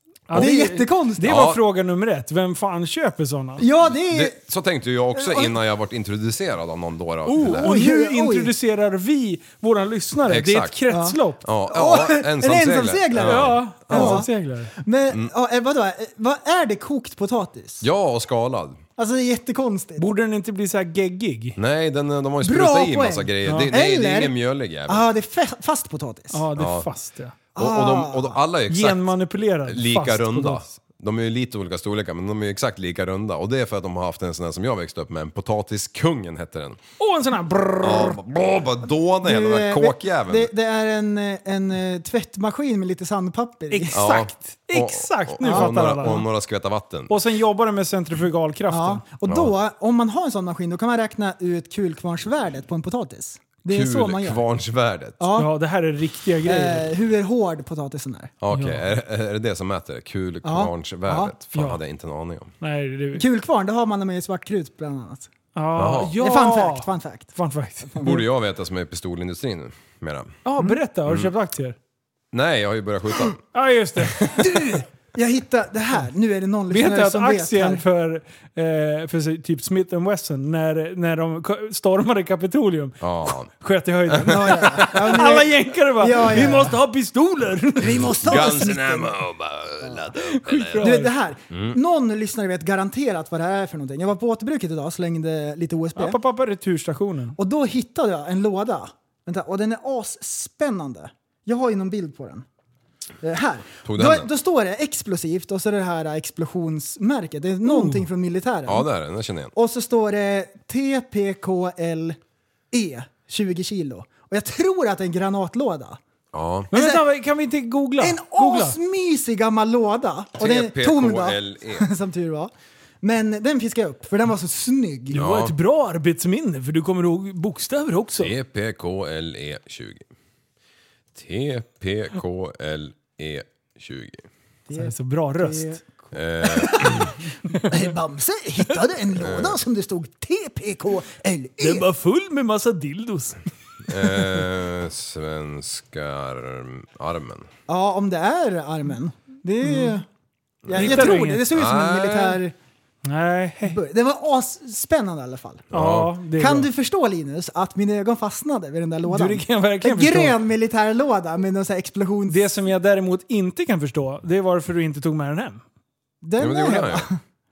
Ja, Det är jättekonstigt. Det var Ja. fråga nummer ett. Vem fan köper sådana? Ja, det är... det, så tänkte ju jag också innan jag vart introducerad av någon dåre. Oh, och Oj, hur oj. introducerar vi våra lyssnare? Det är ett Exakt. kretslopp. Ja, ja, Åh, en ensamseglare. Ja, Ja. ensamseglare. Men ja, eh, vadå, Eh, vad är det kokt potatis? Mm. Ja, och skalad. Alltså det är jättekonstigt. Borde den inte bli så här geggig? Nej, den, eh, de har ju Bra sprutat i poäng. massa grejer. Ja. Det, det, det Eller- är ingen mjölig jävel. Ja, ah, det är fe- fast potatis. Ja, det är Ja. fast ja. Och, och, de, och de, alla är exakt Genmanipulerad. lika fast runda. potatis. De är ju lite olika storlekar, men de är ju exakt lika runda. Och det är för att de har haft en sån här som jag växte upp med, en potatiskungen hette den. Och en sån här brrr. Ja, bara- bara bara dåna hela den Du, där eh, kåkjäveln. Det, det är en, eh, en eh, tvättmaskin med lite sandpapper i. Ja. Exakt! Exakt! Nu och, och, fattar några, alla. och några skvättar vatten. Och sen jobbar den med centrifugalkraften. Ja, och då, om man har en sån maskin, då kan man räkna ut kulkvarnsvärdet på en potatis. Det är så man gör. Kulkvarnsvärdet. Ja. Ja, det här är riktiga grejer. Eh, hur hård potatisen är. Okej, är, är det det som mäter? Kulkvarnsvärdet? Ja. Fan, Ja. hade jag inte en aning om. Nej, det är... Kulkvarn, det har man med i svartkrut bland annat. Ja, ja. Det är fun fact, Mm. fun fact. Fun fact. Borde jag veta som är i pistolindustrin nu, mera? Ja, berätta. Har du Mm. köpt aktier? Nej, jag har ju börjat skjuta. Ja, just det. Jag hittade det här, nu är det någon Vet du lyssnare att som vet. aktien här. för, eh, för sig- typ Smith Wesson, när, när de k- stormade Kapitolium, Ja. sköt i höjden. Ja, ja, ja. Ja, nu- Alla jänkare bara Ja, ja, “Vi ja. måste ha pistoler!” Vi måste ha Guns snitten. and ammo, Mm. bara ladda upp. Du vet det här, någon lyssnare vet garanterat vad det här är för någonting. Jag var på återbruket idag och slängde lite OSB. Pappa, pappa, returstationen. Och då hittade jag en låda. Vänta, och den är asspännande. Jag har ju någon bild på den. Eh, här. Tog du då, hem den? då står det explosivt och så är det här eh, explosionsmärket. Det är någonting från militären. Ja, där är den. Den känner jag igen. Och så står det TPKLE 20 E, kilo. Och jag tror att det är en granatlåda. Ja. Men Alltså, vänta, kan vi inte googla? En googla. asmysig gammal låda. Och den är tom då, TPKLE. som tur var. Men den fiskade jag upp, för den var så snygg. Du har ett bra arbetsminne för du kommer ihåg bokstäver också. TPKLE 20. TPKLE 20. Det är så bra röst. Bamse hittade en Eh. låda som det stod TPKLE. Den var full med massa dildos. Eh, svenskar armen. Ja, om det är armen. Det är ju... Jag, jag Mm. Hittar du tror det. inget? Det såg ut som en Nej. militär... Nej. Det var asspännande i alla fall. Ja, det är Kan bra. du förstå Linus att mina ögon fastnade vid den där lådan? Du, det kan jag verkligen en förstå. grön militärlåda med någon sån här explosions... Det som jag däremot inte kan förstå, det är varför du inte tog med den hem. Ja, Den men det är gjorde han hemma. ju.